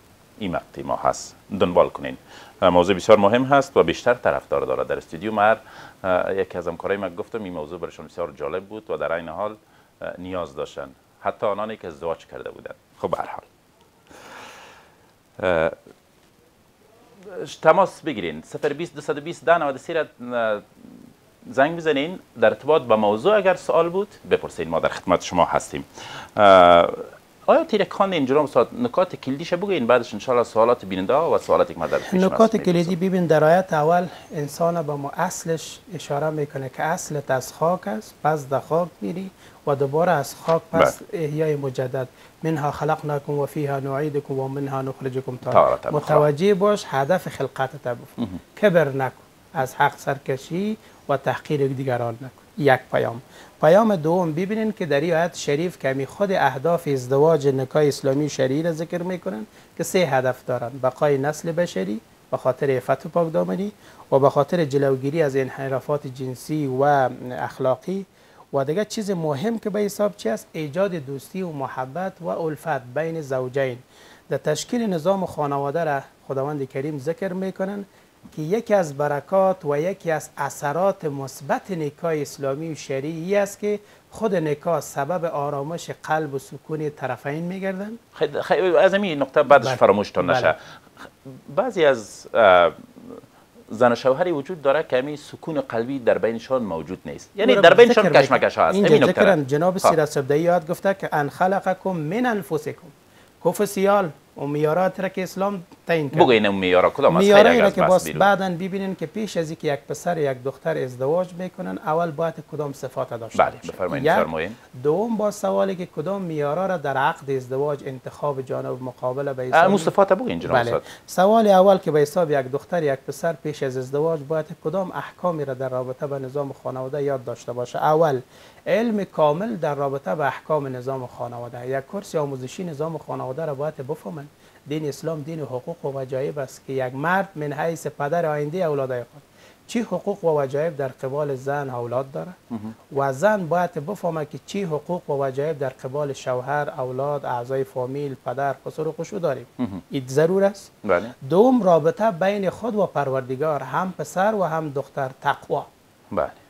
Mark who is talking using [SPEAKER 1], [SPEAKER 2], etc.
[SPEAKER 1] این مقطعی ما هست. دنبال کنین. موضوع بسیار مهم هست و بیشتر طرفدار داره در استودیو. مر یکی از همکارای من گفتم این موضوع برشان بسیار جالب بود و در این حال نیاز داشتن. حتی آنانی که ازدواج کرده بودند خب هر حال. تماس بگیرین. 020 220 ده 93 را اه، زنگ بزنین. در ارتباط با موضوع اگر سوال بود بپرسین. ما در خدمت شما هستیم. آیا تیرکان اینجا استاد نکات کلیدیش بگوین؟ بعدش انشالله سوالات بیننده و سوالاتی که ما در پیش
[SPEAKER 2] نکات کلیدی ببین در آیت اول انسان به ما اصلش اشاره می‌کنه که اصلت از خاک است پس در خاک میری و دوباره از خاک پس احیای مجدد. منها خلقناکم و فیها نعیدکم و منها نخرجکم
[SPEAKER 1] أخرى.
[SPEAKER 2] متوجه باش هدف خلقتت بفهم. کبر نکن. از حق سرکشی و تحقیر دیگران نکن. یک پیام. پیام دوم ببینین که در آیت شریف کمی خود اهداف ازدواج نکاح اسلامی شرعی را ذکر می‌کنن که سه هدف دارن بقای نسل بشری به خاطر عفت و پاکدامنی و به خاطر جلوگیری از انحرافات جنسی و اخلاقی و دیگه چیز مهم که به حساب چی است؟ ایجاد دوستی و محبت و الفت بین زوجین. در تشکیل نظام خانواده را خداوند کریم ذکر می‌کنن که یکی از برکات و یکی از اثرات مثبت نکاح اسلامی و شرعی است که خود نکاح سبب آرامش قلب و سکون طرفین میگردن.
[SPEAKER 1] خیلی از این نقطه بعدش
[SPEAKER 2] بله.
[SPEAKER 1] فراموشتون نشه.
[SPEAKER 2] بله.
[SPEAKER 1] بعضی از زن شوهری وجود داره که همین سکون قلبی در بینشان موجود نیست. یعنی در بینشان کشمکش ها هست.
[SPEAKER 2] اینجا. ذکرن. جناب
[SPEAKER 1] خب.
[SPEAKER 2] سیرت سبدهی یاد گفته که ان خلقکم من انفسکم. کف سیال و میارات را که اسلام تعیین کرد.
[SPEAKER 1] بگوین اون میارا کدام از خیر
[SPEAKER 2] میارایی
[SPEAKER 1] اگر
[SPEAKER 2] را
[SPEAKER 1] از
[SPEAKER 2] که باز بعدا ببینین که پیش از اینکه یک پسر یک دختر ازدواج می‌کنن اول باید کدام صفات داشته
[SPEAKER 1] بله. بفرمایید فرمایید
[SPEAKER 2] دوم با سوالی که کدام میارا را در عقد ازدواج انتخاب جانب مقابل به حساب
[SPEAKER 1] مصطفات بگوین جناب
[SPEAKER 2] بله. سوال اول که به حساب یک دختر یک پسر پیش از ازدواج باید کدام احکامی را در رابطه به نظام خانواده یاد داشته باشه؟ اول علم کامل در رابطه به احکام نظام خانواده. یک کورس آموزشی نظام خانواده را باید بفهمن. دین اسلام دین حقوق و وجایب است که یک مرد من حیث پدر آینده اولادای خود چی حقوق و وجایب در قبال زن اولاد داره و زن باید بفهمه که چی حقوق و وجایب در قبال شوهر اولاد اعضای فامیل پدر خسر و قشو داریم. این ضرور است.
[SPEAKER 1] بله.
[SPEAKER 2] دوم رابطه بین خود و پروردگار هم پسر و هم دختر تقوا.
[SPEAKER 1] بله.